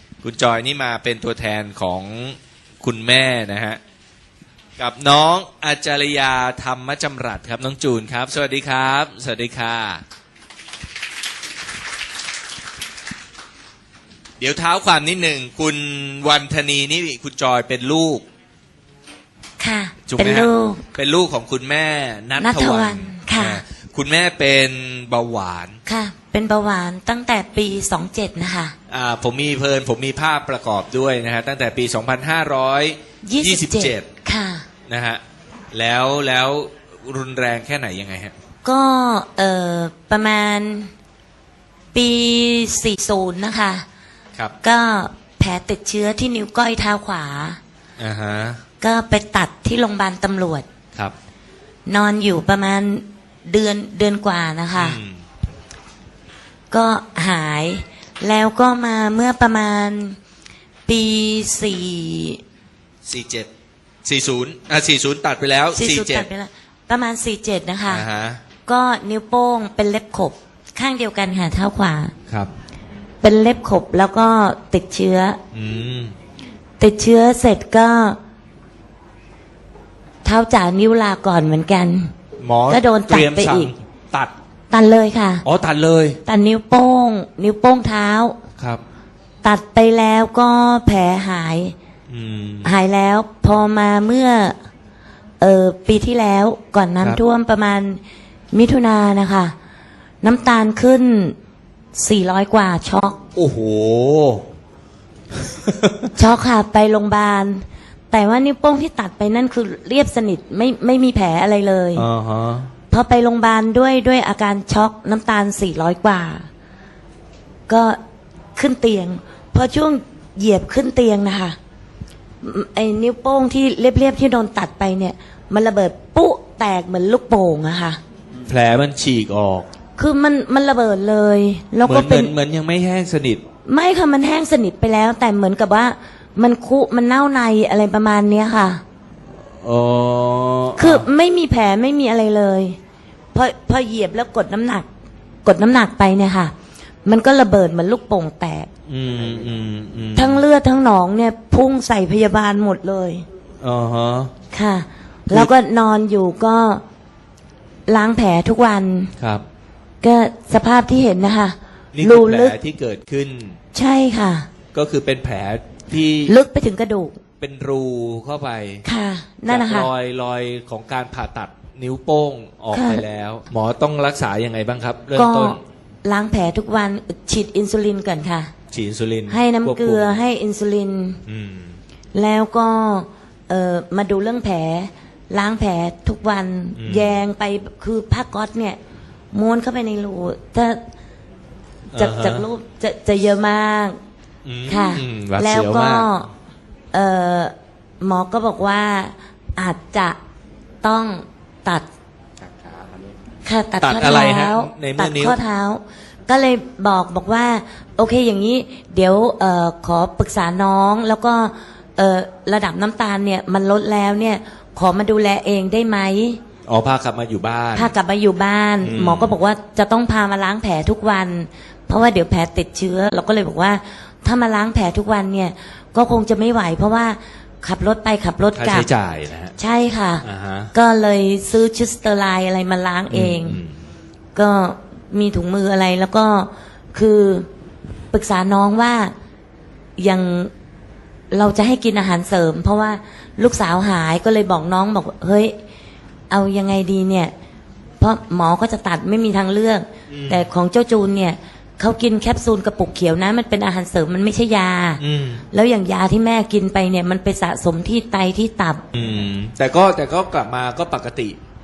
คุณจอยนี่มาเป็นตัวแทนของคุณแม่นะฮะกับน้องอาจารยาธรรมจำรัดครับ น้องจูนครับ สวัสดีครับ สวัสดีค่ะ เดี๋ยวเท้าความนิดหนึ่งคุณวันธนีนี่คุณจอยเป็นลูก ค่ะถูกเป็นไหมฮะลูก เป็นลูกของคุณแม่นัทณัฐวัวันนค่ะอ่า คุณแม่เป็นเบาหวานค่ะ เป็นเบาหวานตั้งแต่ปีสองเจ็ดนะคะ อ่าผมมีเพลินผมมีภาพประกอบด้วยนะฮะตั้งแต่ปี 2527 ค่ะนะฮะแล้วแล้วรุนแรงแค่ไหนยังไงฮะก็เอ่อประมาณปีสี่ศูนย์นะคะ ครับ ก็แผลติดเชื้อที่นิ้วก้อยเท้าขวาอ่าฮะก็ไปตัดที่โรงพยาบาลตำรวจครับ นอนอยู่ประมาณ เดือนเดือนกว่านะคะ อืมก็หายแล้วก็มาเมื่อประมาณปีสี่47 40อ่า40ตัดไปแล้วสี่สุดตัดไป47แล้วประมาณสี่เจ็ดนะคะ อ่าฮะก็นิ้วโป้งเป็นเล็บขบ ข้างเดียวกันค่ะเท้าขวา ครับ เป็นเล็บขบแล้วก็ติดเชื้อ อืมติดเชื้อเสร็จก็ เท้าจ่านิ้วลาก่อนเหมือนกัน หมอก็โดนตัดเตรียมไปสั่งอีก ตัด ตัดเลยค่ะ อ๋อ ตัดเลย ตัดนิ้วโป้ง นิ้วโป้งเท้า ครับ ตัดไปแล้วก็แผลหาย อืม หายแล้ว พอมาเมื่อ เออปีที่แล้วก่อนครับ น้ำท่วมประมาณมิถุนายนนะคะ น้ำตาลขึ้น 400 กว่าช็อก โอ้โห ช็อกค่ะ ไปโรงพยาบาล แต่ว่านิ้วโป้งที่ตัดไปนั่นคือเรียบสนิทไม่ไม่มีแผลอะไรเลยอ่าฮะพอไปโรงพยาบาลด้วยด้วยอาการช็อกน้ำตาล 400 กว่า ก็ขึ้นเตียง พอช่วงเหยียบขึ้นเตียงนะคะไอ้นิ้วโป้งที่เรียบๆที่โดนตัดไปเนี่ย มันระเบิดปุ๊แตกเหมือนลูกโป่งอะค่ะ แผลมันฉีกออกคือมันมันระเบิดเลย แล้วเหมืก็อนเหเป็มือนน เหมือนยังไม่แห้งสนิท ไม่ค่ะมันแห้งสนิทไปแล้ว แต่เหมือนกับว่า มันคุมันเน่าในอะไรประมาณเนี้ยค่ะ อ๋อคือไม่มีแผลไม่มีอะไรเลยพอพอเหยียบแล้วกดน้ำหนัก กดน้ำหนักไปเนี่ยค่ะ มันก็ระเบิดเหมือนลูกโป่งแตก อืมอืมอืมทั้งเลือดทั้งหนองเนี่ย พุ่งใส่พยาบาลหมดเลยอ๋อฮะค่ะ แล้วก็นอนอยู่ก็ล้างแผลทุกวัน ครับ ก็สภาพที่เห็นนะคะนี่รูคือแผลลึกที่เกิดขึ้น ใช่ค่ะ ก็คือเป็นแผล ที่ลึกไปถึงกระดูก เป็นรูเข้าไปค่ะนั่นนะคะจากรอยรอยของการผ่าตัดนิ้วโป้งออกค่ะไปแล้ว หมอต้องรักษายังไงบ้างครับ เริ่มก็ต้นล้างแผลทุกวันฉีดอินซูลินก่อนค่ะ ฉีดอินซูลิน ให้น้ำควบเกลืคุอมให้อินซูลินอืมแล้วก็เอ่อมาดูเรื่องแผล ล้างแผลทุกวัน แยงไปคือผ้าก๊อตเนี่ยม้วนเข้าไปในรูถ้าจากอ่าฮะจากรูปจะจะเยอะมากอืม ค่ะหาดแล้วเสียก็มากเอ่อหมอก็บอกว่าอาจจะต้องตัดค่ะตัดตัดข้ออะไรฮะเท้าในตัเมื่ดอนิ้วข้อเท้า ก็เลยบอกบอกว่า โอเคอย่างนี้ เดี๋ยวเอ่อขอปรึกษาน้องแล้วก็เอ่อระดับน้ำตาลเนี่ยมันลดแล้วเนี่ย ขอมาดูแลเองได้ไหมอ๋อพากลับมาอยู่บ้าน พากลับมาอยู่บ้านอืมหมอก็บอกว่าจะต้องพามาล้างแผลทุกวัน เพราะว่าเดี๋ยวแผลติดเชื้อ เราก็เลยบอกว่า ถ้ามาล้างแผลทุกวันเนี่ย ก็คงจะไม่ไหว เพราะว่าขับรถไปขับรถค่ากลับ ใช้จ่ายนะฮะ ใช่ค่ะ อ่าฮะ ก็เลยซื้อชุดสเตอร์ไลน์อะไรมาล้างเอง มก็มีถุงมืออะไรแล้วก็คือปรึกษาน้องว่ายังเราจะให้กินอาหารเสริม เพราะว่าลูกสาวหายก็เลยบอกน้องบอกว่าเฮ้ย เอายังไงดีเนี่ย เพราะหมอก็จะตัดไม่มีทางเลือก แต่ของเจ้าจูนเนี่ย เขากินแคปซูลกระปุกเขียวนะ มันเป็นอาหารเสริมมันไม่ใช่ยา อืม แล้วอย่างยาที่แม่กินไปเนี่ย มันไปสะสมที่ไตที่ตับ อืม แต่ก็แต่ก็กลับมาก็ปกติ